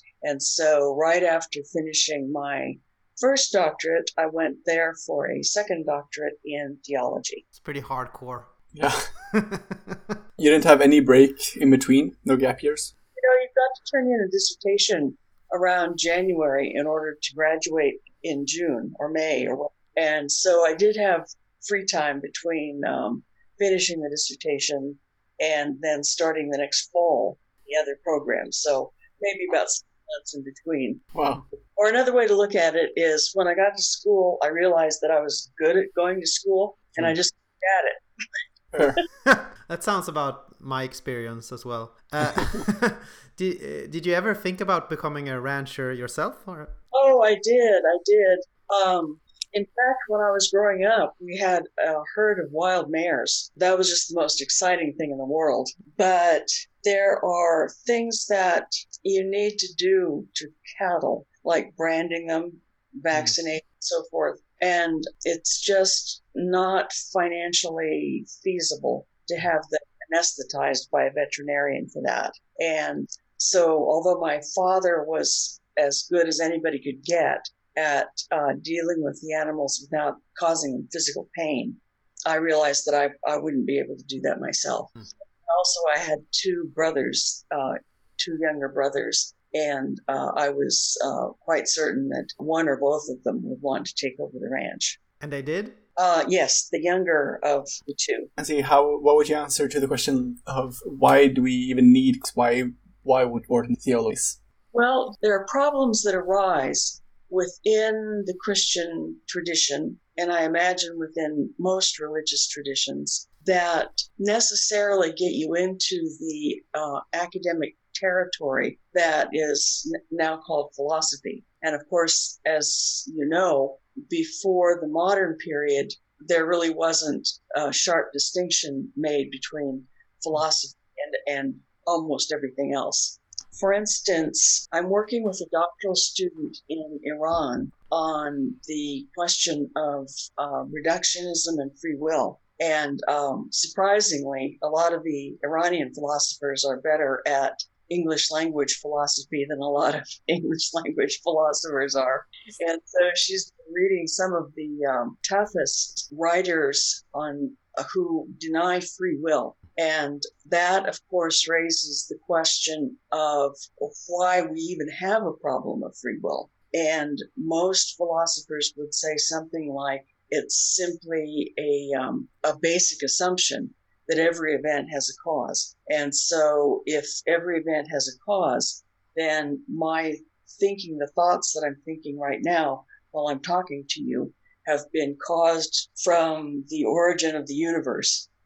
And so, right after finishing my first doctorate, I went there for a second doctorate in theology. It's pretty hardcore. Yeah. you didn't have any break in between? No gap years? You know, you've got to turn in a dissertation around January in order to graduate in June or May or what. And so I did have free time between um, finishing the dissertation and then starting the next fall the other program. So maybe about six months in between. Wow. Or another way to look at it is when I got to school, I realized that I was good at going to school and I just at it. That sounds about my experience as well. Uh, did, uh, did you ever think about becoming a rancher yourself? Or? Oh, I did. I did. Um, in fact, when I was growing up, we had a herd of wild mares. That was just the most exciting thing in the world. But there are things that you need to do to cattle, like branding them, vaccinate, mm. so forth. And it's just not financially feasible to have them anesthetized by a veterinarian for that. And so, although my father was as good as anybody could get at uh, dealing with the animals without causing them physical pain, I realized that I, I wouldn't be able to do that myself. Hmm. Also, I had two brothers, uh, two younger brothers, and uh, I was uh, quite certain that one or both of them would want to take over the ranch. And they did. Uh, yes, the younger of the two. And see how what would you answer to the question of why do we even need why why would Wharton theologies? Well, there are problems that arise within the Christian tradition, and I imagine within most religious traditions, that necessarily get you into the uh, academic territory that is now called philosophy. And of course, as you know, before the modern period, there really wasn't a sharp distinction made between philosophy and, and almost everything else. For instance, I'm working with a doctoral student in Iran on the question of uh, reductionism and free will. And um, surprisingly, a lot of the Iranian philosophers are better at English language philosophy than a lot of English language philosophers are. And so she's reading some of the um, toughest writers on uh, who deny free will. And that, of course, raises the question of why we even have a problem of free will. And most philosophers would say something like it's simply a, um, a basic assumption that every event has a cause. And so if every event has a cause, then my thinking, the thoughts that I'm thinking right now while I'm talking to you, have been caused from the origin of the universe.